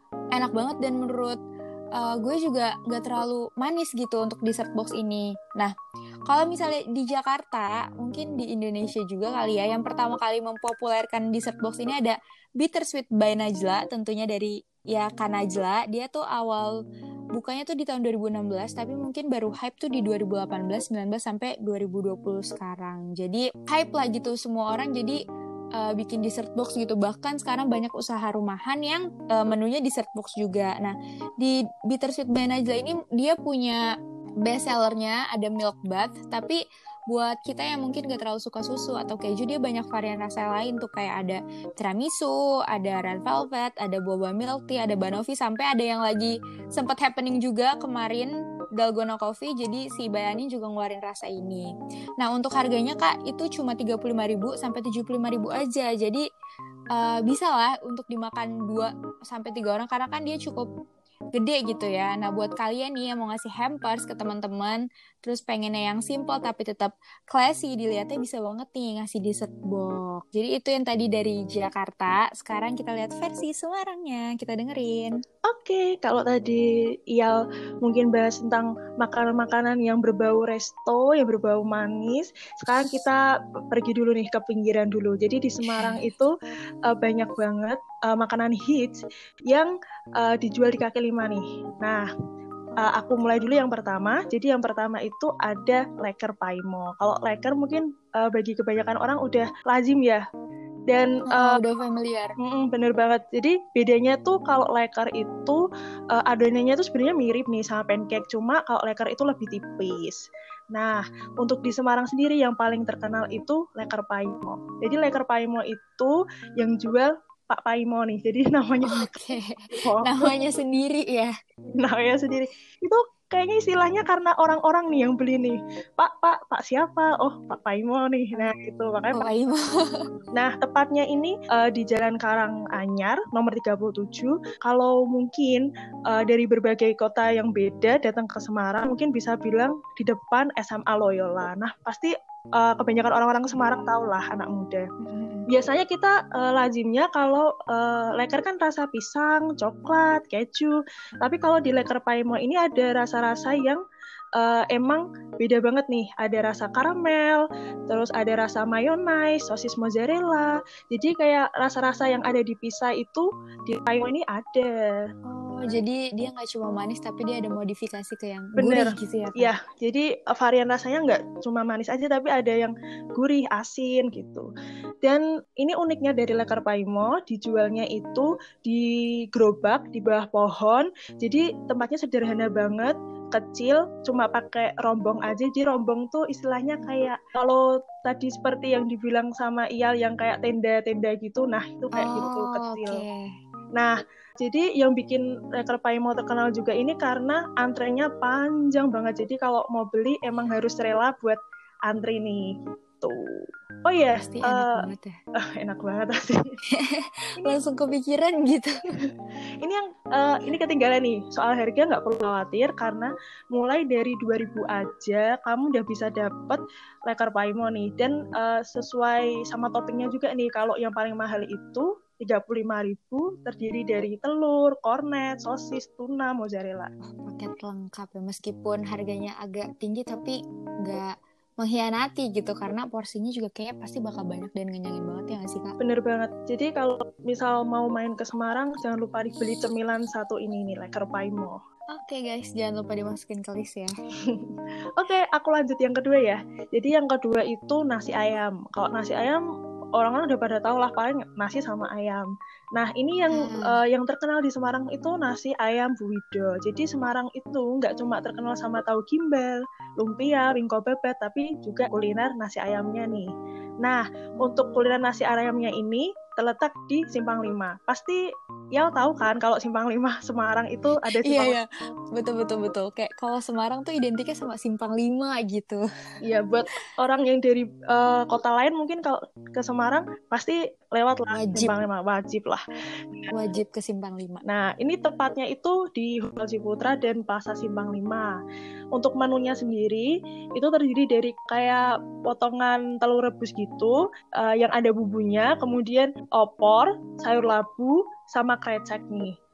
enak banget dan menurut uh, gue juga gak terlalu manis gitu untuk dessert box ini. Nah, kalau misalnya di Jakarta, mungkin di Indonesia juga kali ya, yang pertama kali mempopulerkan dessert box ini ada Bittersweet by Najla, tentunya dari ya Kanajla. Dia tuh awal bukanya tuh di tahun 2016, tapi mungkin baru hype tuh di 2018, 19 sampai 2020 sekarang. Jadi hype lah gitu semua orang. Jadi uh, bikin dessert box gitu. Bahkan sekarang banyak usaha rumahan yang uh, menunya dessert box juga. Nah, di Bittersweet by Najla ini dia punya best sellernya ada milk bath, tapi buat kita yang mungkin gak terlalu suka susu atau keju dia banyak varian rasa lain tuh kayak ada tiramisu, ada red velvet, ada boba milk tea, ada banoffee sampai ada yang lagi sempat happening juga kemarin Dalgona Coffee jadi si Bayani juga ngeluarin rasa ini. Nah, untuk harganya Kak itu cuma 35.000 sampai 75.000 aja. Jadi uh, bisa lah untuk dimakan 2 sampai 3 orang karena kan dia cukup gede gitu ya. Nah, buat kalian nih yang mau ngasih hampers ke teman-teman, terus pengennya yang simple tapi tetap classy, dilihatnya bisa banget nih ngasih dessert box. Jadi itu yang tadi dari Jakarta. Sekarang kita lihat versi Semarangnya. Kita dengerin. Oke, okay, kalau tadi Iyal mungkin bahas tentang makanan-makanan yang berbau resto, yang berbau manis. Sekarang kita pergi dulu nih ke pinggiran dulu. Jadi di Semarang itu uh, banyak banget uh, makanan hits yang uh, dijual di kaki lima nih. Nah, uh, aku mulai dulu yang pertama. Jadi yang pertama itu ada leker paimo. Kalau leker mungkin uh, bagi kebanyakan orang udah lazim ya. Dan oh, uh, udah familiar. Mm, bener banget. Jadi bedanya tuh kalau leker itu uh, adonannya tuh sebenarnya mirip nih sama pancake, cuma kalau leker itu lebih tipis. Nah, untuk di Semarang sendiri yang paling terkenal itu leker paimo. Jadi leker paimo itu yang jual Pak Paimo nih. Jadi namanya Oke. Okay. Oh. Namanya sendiri ya. Namanya sendiri. Itu kayaknya istilahnya karena orang-orang nih yang beli nih. Pak, Pak, Pak siapa? Oh, Pak Paimo nih. Nah, itu makanya Pak Paimo. nah, tepatnya ini uh, di Jalan Karanganyar nomor 37. Kalau mungkin uh, dari berbagai kota yang beda datang ke Semarang, mungkin bisa bilang di depan SMA Loyola. Nah, pasti uh, kebanyakan orang-orang Semarang tahu lah anak muda. Biasanya kita uh, lazimnya kalau uh, leker kan rasa pisang, coklat, keju. Tapi kalau di leker Paimo ini ada rasa-rasa yang uh, emang beda banget nih. Ada rasa karamel, terus ada rasa mayonnaise, sosis mozzarella. Jadi kayak rasa-rasa yang ada di pizza itu di Paimo ini ada. Oh, jadi dia nggak cuma manis tapi dia ada modifikasi ke yang Bener. gurih gitu ya? Iya, jadi varian rasanya nggak cuma manis aja tapi ada yang gurih, asin gitu. Dan ini uniknya dari Lekar Paimo, dijualnya itu di gerobak di bawah pohon. Jadi tempatnya sederhana banget kecil cuma pakai rombong aja jadi rombong tuh istilahnya kayak kalau tadi seperti yang dibilang sama Iyal yang kayak tenda-tenda gitu nah itu kayak gitu, oh, gitu kecil okay. nah jadi yang bikin Reker Paimo terkenal juga ini karena antrenya panjang banget jadi kalau mau beli emang harus rela buat antri nih gitu. Oh iya, pasti uh, enak banget ya. Uh, enak banget pasti. Langsung kepikiran gitu. ini yang uh, ini ketinggalan nih soal harga nggak perlu khawatir karena mulai dari 2000 aja kamu udah bisa dapet lekar paimo nih dan uh, sesuai sama toppingnya juga nih kalau yang paling mahal itu 35.000 terdiri dari telur, kornet, sosis, tuna, mozzarella. Oh, paket lengkap ya meskipun harganya agak tinggi tapi nggak mengkhianati gitu karena porsinya juga kayak pasti bakal banyak dan ngenyangin banget ya gak sih kak? Bener banget. Jadi kalau misal mau main ke Semarang jangan lupa dibeli cemilan satu ini nih, leker paimo. Oke okay, guys, jangan lupa dimasukin ke list ya. Oke, okay, aku lanjut yang kedua ya. Jadi yang kedua itu nasi ayam. Kalau nasi ayam orang-orang udah pada tahu lah paling nasi sama ayam. Nah ini yang hmm. uh, yang terkenal di Semarang itu nasi ayam Buwido. Jadi Semarang itu nggak cuma terkenal sama tahu gimbal, lumpia, wingko bebek, tapi juga kuliner nasi ayamnya nih. Nah untuk kuliner nasi ayamnya ini terletak di Simpang Lima. Pasti ya tahu kan kalau Simpang Lima Semarang itu ada Simpang Iya, iya. Betul betul betul. Kayak kalau Semarang tuh identiknya sama Simpang Lima gitu. Iya, buat orang yang dari uh, kota lain mungkin kalau ke Semarang pasti lewat lah wajib. Simpang Lima, wajib lah. Wajib ke Simpang Lima. Nah, ini tepatnya itu di Hotel Ciputra dan Plaza Simpang Lima. Untuk menunya sendiri itu terdiri dari kayak potongan telur rebus gitu uh, yang ada bumbunya, kemudian opor, sayur labu, sama krecek nih.